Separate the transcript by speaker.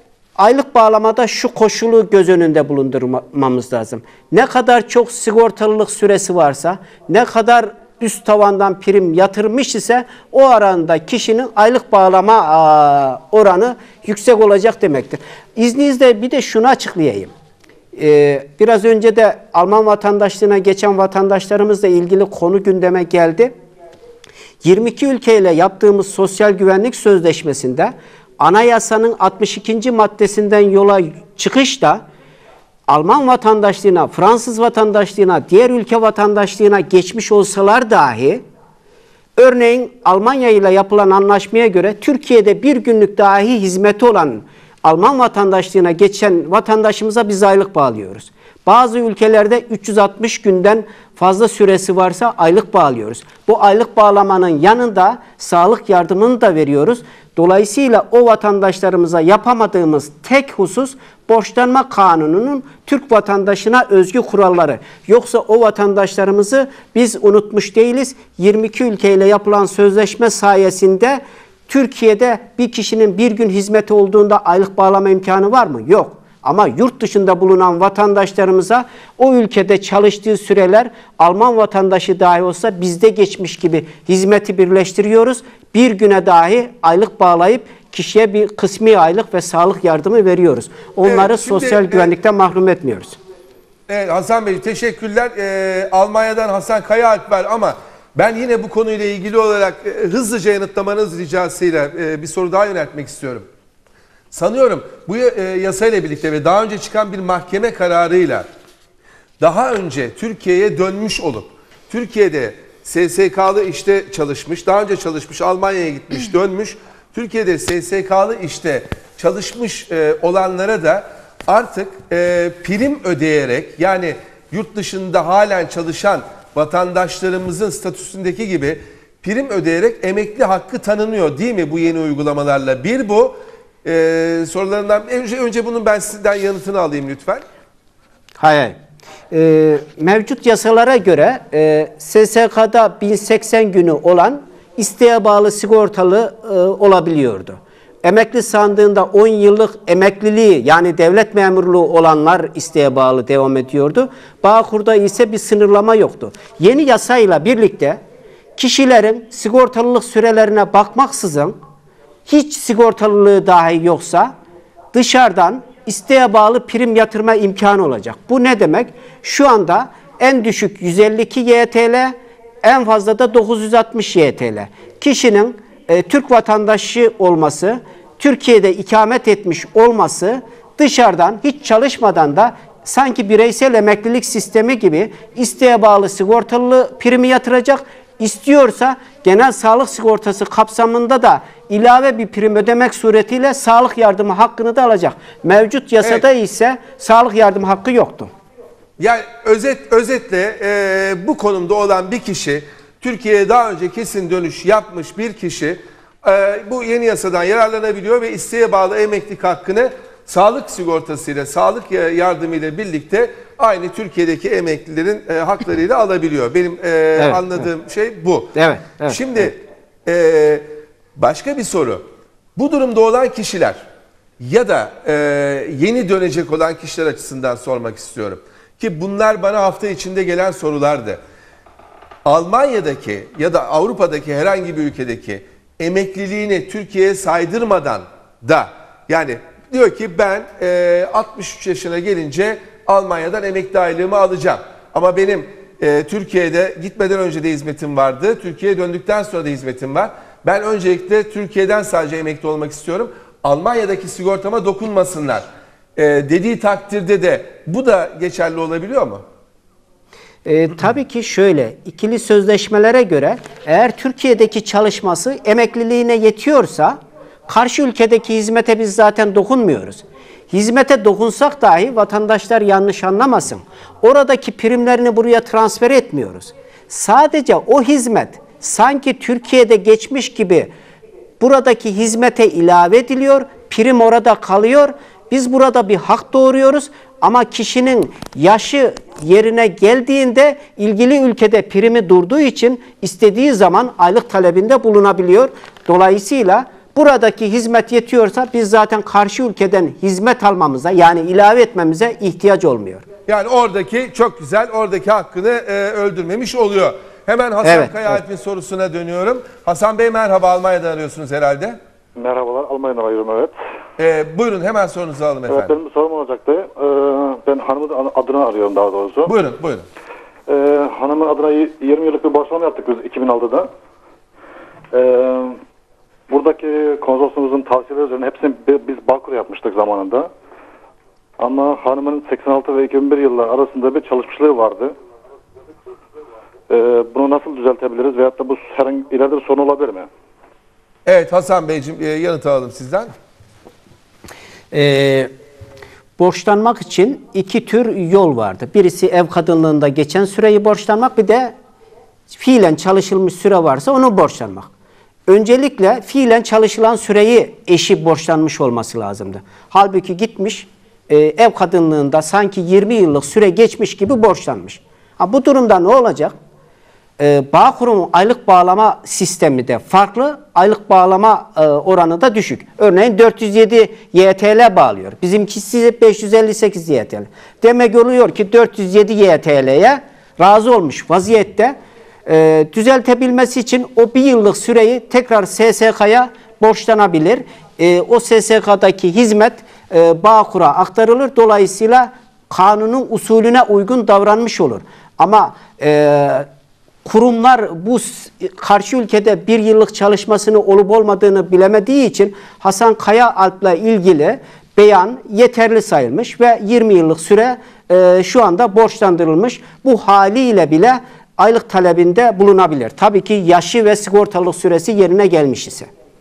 Speaker 1: Aylık bağlamada şu koşulu göz önünde bulundurmamız lazım. Ne kadar çok sigortalılık süresi varsa, ne kadar üst tavandan prim yatırmış ise o aranda kişinin aylık bağlama oranı yüksek olacak demektir. İzninizle bir de şunu açıklayayım. Ee, biraz önce de Alman vatandaşlığına geçen vatandaşlarımızla ilgili konu gündeme geldi. 22 ülkeyle yaptığımız sosyal güvenlik sözleşmesinde anayasanın 62. maddesinden yola çıkışta Alman vatandaşlığına, Fransız vatandaşlığına, diğer ülke vatandaşlığına geçmiş olsalar dahi örneğin Almanya ile yapılan anlaşmaya göre Türkiye'de bir günlük dahi hizmeti olan Alman vatandaşlığına geçen vatandaşımıza biz aylık bağlıyoruz. Bazı ülkelerde 360 günden fazla süresi varsa aylık bağlıyoruz. Bu aylık bağlamanın yanında sağlık yardımını da veriyoruz. Dolayısıyla o vatandaşlarımıza yapamadığımız tek husus borçlanma kanununun Türk vatandaşına özgü kuralları. Yoksa o vatandaşlarımızı biz unutmuş değiliz. 22 ülkeyle yapılan sözleşme sayesinde Türkiye'de bir kişinin bir gün hizmeti olduğunda aylık bağlama imkanı var mı? Yok. Ama yurt dışında bulunan vatandaşlarımıza o ülkede çalıştığı süreler Alman vatandaşı dahi olsa bizde geçmiş gibi hizmeti birleştiriyoruz. Bir güne dahi aylık bağlayıp kişiye bir kısmi aylık ve sağlık yardımı veriyoruz. Onları
Speaker 2: Evet, şimdi,
Speaker 1: sosyal
Speaker 2: e,
Speaker 1: güvenlikten mahrum etmiyoruz.
Speaker 2: Evet Hasan Bey teşekkürler. Ee, Almanya'dan Hasan Kayaalp var ama ben yine bu konuyla ilgili olarak e, hızlıca yanıtlamanız ricasıyla e, bir soru daha yöneltmek istiyorum. Sanıyorum bu e, yasayla birlikte ve daha önce çıkan bir mahkeme kararıyla daha önce Türkiye'ye dönmüş olup Türkiye'de SSK'lı işte çalışmış, daha önce çalışmış, Almanya'ya gitmiş, dönmüş. Türkiye'de SSK'lı işte çalışmış e, olanlara da artık e, prim ödeyerek yani yurt dışında halen çalışan vatandaşlarımızın statüsündeki gibi prim ödeyerek emekli hakkı tanınıyor değil mi bu yeni uygulamalarla? Bir bu. e, sorularından önce önce bunun ben sizden yanıtını alayım lütfen.
Speaker 1: Hayır. Ee, mevcut yasalara göre e, SSK'da 1080 günü olan isteğe bağlı sigortalı e, olabiliyordu. Emekli sandığında 10 yıllık emekliliği yani devlet memurluğu olanlar isteğe bağlı devam ediyordu. Bağkur'da ise bir sınırlama yoktu. Yeni yasayla birlikte kişilerin sigortalılık sürelerine bakmaksızın hiç sigortalılığı dahi yoksa dışarıdan isteğe bağlı prim yatırma imkanı olacak. Bu ne demek? Şu anda en düşük 152 YTL, en fazla da 960 YTL. Kişinin e, Türk vatandaşı olması, Türkiye'de ikamet etmiş olması dışarıdan hiç çalışmadan da sanki bireysel emeklilik sistemi gibi isteğe bağlı sigortalı primi yatıracak. İstiyorsa genel sağlık sigortası kapsamında da ilave bir prim ödemek suretiyle sağlık yardımı hakkını da alacak. Mevcut yasada ise sağlık yardımı hakkı yoktu.
Speaker 2: Yani özet özetle e, bu konumda olan bir kişi Türkiye'ye daha önce kesin dönüş yapmış bir kişi e, bu yeni yasadan yararlanabiliyor ve isteğe bağlı emeklilik hakkını sağlık sigortasıyla, sağlık ya- yardımıyla birlikte aynı Türkiye'deki emeklilerin e, haklarıyla alabiliyor. Benim e, anladığım şey bu.
Speaker 1: Evet, evet,
Speaker 2: Şimdi e, başka bir soru. Bu durumda olan kişiler ya da e, yeni dönecek olan kişiler açısından sormak istiyorum. Ki bunlar bana hafta içinde gelen sorulardı. Almanya'daki ya da Avrupa'daki herhangi bir ülkedeki emekliliğini Türkiye'ye saydırmadan da yani diyor ki ben e, 63 yaşına gelince Almanya'dan emekli aylığımı alacağım. Ama benim e, Türkiye'de gitmeden önce de hizmetim vardı. Türkiye'ye döndükten sonra da hizmetim var. Ben öncelikle Türkiye'den sadece emekli olmak istiyorum. Almanya'daki sigortama dokunmasınlar. E, dediği takdirde de bu da geçerli olabiliyor mu?
Speaker 1: E, tabii ki şöyle, ikili sözleşmelere göre eğer Türkiye'deki çalışması emekliliğine yetiyorsa karşı ülkedeki hizmete biz zaten dokunmuyoruz. Hizmete dokunsak dahi vatandaşlar yanlış anlamasın. Oradaki primlerini buraya transfer etmiyoruz. Sadece o hizmet sanki Türkiye'de geçmiş gibi buradaki hizmete ilave ediliyor, prim orada kalıyor. Biz burada bir hak doğuruyoruz ama kişinin yaşı yerine geldiğinde ilgili ülkede primi durduğu için istediği zaman aylık talebinde bulunabiliyor. Dolayısıyla buradaki hizmet yetiyorsa biz zaten karşı ülkeden hizmet almamıza yani ilave etmemize ihtiyaç olmuyor.
Speaker 2: Yani oradaki çok güzel, oradaki hakkını e, öldürmemiş oluyor. Hemen Hasan
Speaker 1: Evet,
Speaker 2: Kaya Alp'in sorusuna dönüyorum. Hasan Bey merhaba, Almanya'dan arıyorsunuz herhalde.
Speaker 3: Merhabalar, Almanya'dan arıyorum evet.
Speaker 2: E, buyurun hemen sorunuzu alalım
Speaker 3: Evet,
Speaker 2: efendim.
Speaker 3: benim bir sorum olacaktı. Ee, ben hanımın adını arıyorum daha doğrusu.
Speaker 2: Buyurun, buyurun.
Speaker 3: Ee, hanımın adına y- 20 yıllık bir borçlama yaptık biz 2006'da. Ee, buradaki konsolosumuzun tavsiyeleri üzerine hepsini bi- biz Bağkur yapmıştık zamanında. Ama hanımın 86 ve 2001 yıllar arasında bir çalışmışlığı vardı. Ee, bunu nasıl düzeltebiliriz veyahut da bu herhangi ileride bir sorun olabilir mi?
Speaker 2: Evet Hasan Beyciğim e, yanıt alalım sizden.
Speaker 1: Ee, borçlanmak için iki tür yol vardı. Birisi ev kadınlığında geçen süreyi borçlanmak bir de fiilen çalışılmış süre varsa onu borçlanmak. Öncelikle fiilen çalışılan süreyi eşi borçlanmış olması lazımdı. Halbuki gitmiş e, ev kadınlığında sanki 20 yıllık süre geçmiş gibi borçlanmış. Ha, bu durumda ne olacak? E, Bağkur'un aylık bağlama sistemi de farklı, aylık bağlama e, oranı da düşük. Örneğin 407 YTL bağlıyor. Bizimkisi 558 YTL. Demek oluyor ki 407 YTL'ye razı olmuş vaziyette. E, düzeltebilmesi için o bir yıllık süreyi tekrar SSK'ya borçlanabilir. E, o SSK'daki hizmet e, Bağkur'a aktarılır. Dolayısıyla kanunun usulüne uygun davranmış olur. Ama e, kurumlar bu karşı ülkede bir yıllık çalışmasını olup olmadığını bilemediği için Hasan Kaya Alp'la ilgili beyan yeterli sayılmış ve 20 yıllık süre e, şu anda borçlandırılmış. Bu haliyle bile aylık talebinde bulunabilir. Tabii ki yaşı ve sigortalık süresi yerine gelmiş ise.